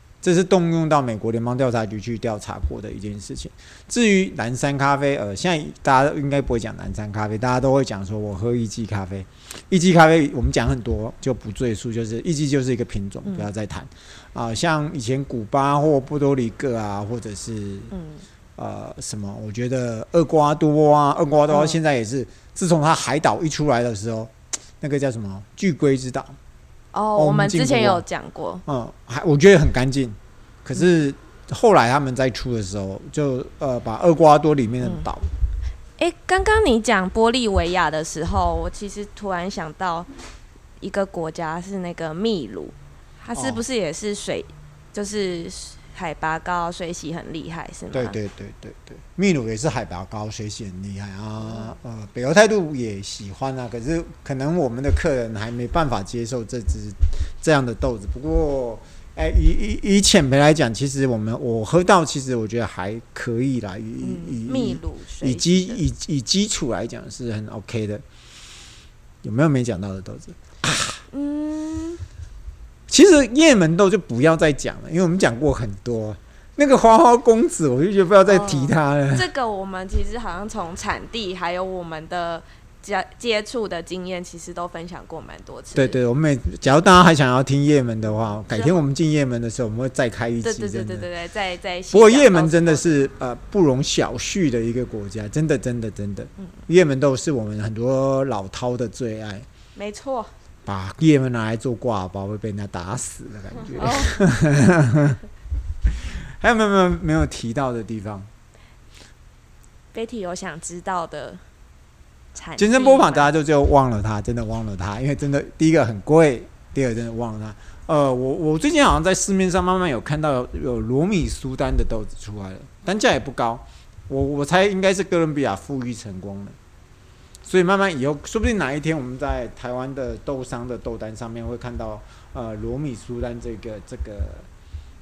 这是动用到美国联邦调查局去调查过的一件事情。至于蓝山咖啡，呃，现在大家应该不会讲蓝山咖啡，大家都会讲说我喝一季咖啡。一季咖啡我们讲很多就不赘述，就是一季就是一个品种，嗯不要再谈。啊、像以前古巴或波多黎各啊，或者是嗯，呃什么？我觉得厄瓜多啊，厄瓜多嗯现在也是，自从它海岛一出来的时候，那个叫什么巨龟之岛，哦，我我们们进之前步有了讲过，嗯，还我觉得很干净。可是后来他们在出的时候，就呃把厄瓜多里面的岛，诶，哎刚刚你讲玻利维亚的时候，我其实突然想到一个国家是那个秘鲁，它是哦不是也是水，就是海拔高、水洗很厉害，是吗？对对对对对，秘鲁也是海拔高，水洗很厉害啊，嗯呃，北欧态度也喜欢啊。可是可能我们的客人还没办法接受这只这样的豆子，不过。哎，以以以浅培来讲，其实我们我喝到，其实我觉得还可以啦。以嗯，以秘以鲁水以基洗的以以基础来讲是很 OK 的。有没有没讲到的豆子？嗯，其实叶门豆就不要再讲了，因为我们讲过很多。那个花花公子，我就觉得不要再哦提他了。这个我们其实好像从产地还有我们的接接触的经验，其实都分享过蛮多次。对对，我们每假如大家还想要听叶门的话，改天我们进叶门的时候，我们会再开一对期。对对真对对对，的。在在。不过也门真的是呃不容小觑的一个国家，真的真的真的嗯，也门豆是我们很多老饕的最爱。没错。把叶门拿来做挂包会被人家打死的感觉。哦，还有没有没有没有提到的地方？ Betty 有想知道的产健地身播放吗大家就就忘了它，真的忘了它，因为真的第一个很贵，第二个真的忘了它。呃，我我最近好像在市面上慢慢有看到有罗米苏丹的豆子出来了，单价也不高，我我猜应该是哥伦比亚富裕成功了，所以慢慢以后说不定哪一天我们在台湾的豆商的豆单上面会看到呃罗米苏丹这个这个